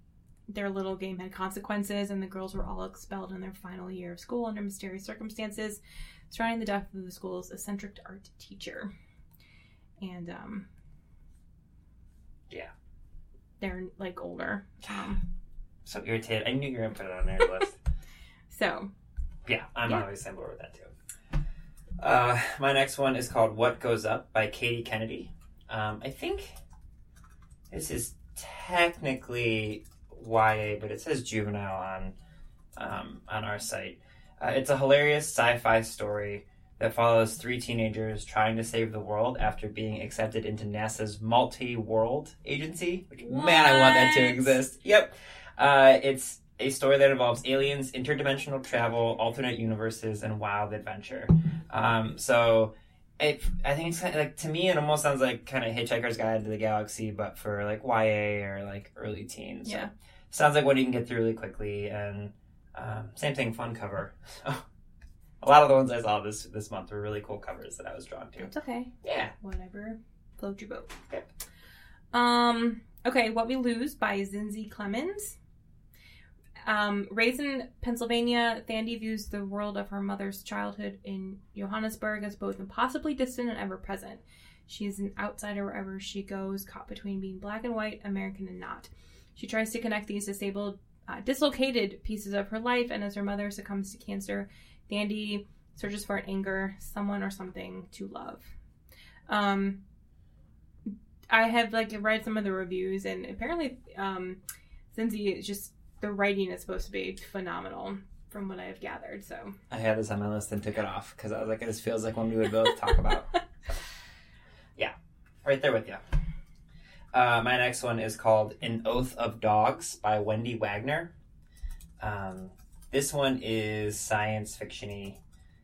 their little game had consequences, and the girls were all expelled in their final year of school under mysterious circumstances surrounding the death of the school's eccentric art teacher. And um, Yeah. they're like older. Um, So irritated. I knew you were gonna put it on there list. so Yeah, I'm Yeah. always on board with that too. Uh, my next one is called "What Goes Up" by Katie Kennedy. Um, I think this is technically YA, but it says juvenile on um, on our site. Uh, it's a hilarious sci-fi story that follows three teenagers trying to save the world after being accepted into NASA's multi-world agency. Which, man, I want that to exist. Yep. Uh, it's a story that involves aliens, interdimensional travel, alternate universes, and wild adventure. Um, so, it, I think it's kind of like to me, it almost sounds like kind of Hitchhiker's Guide to the Galaxy, but for like YA or like early teens. So, Yeah. Sounds like one you can get through really quickly, and um, same thing, fun cover. So a lot of the ones I saw this this month were really cool covers that I was drawn to. it's okay. Yeah. Whatever float your boat. Okay. Um. Okay. What We Lose by Zinzi Clemmons. Um, raised in Pennsylvania, Thandi views the world of her mother's childhood in Johannesburg as both impossibly distant and ever present. She is an outsider wherever she goes, caught between being black and white, American and not. She tries to connect these disabled, uh, dislocated pieces of her life, and as her mother succumbs to cancer, Thandi searches for an anger, someone or something to love. Um, I have like read some of the reviews, and apparently, um, Zinzi just the writing is supposed to be phenomenal from what I have gathered. So I had this on my list and took it off because I was like, this feels like one we would both talk about. yeah, right there with you. Uh, my next one is called An Oath of Dogs by Wendy Wagner. Um, this one is science fiction-y,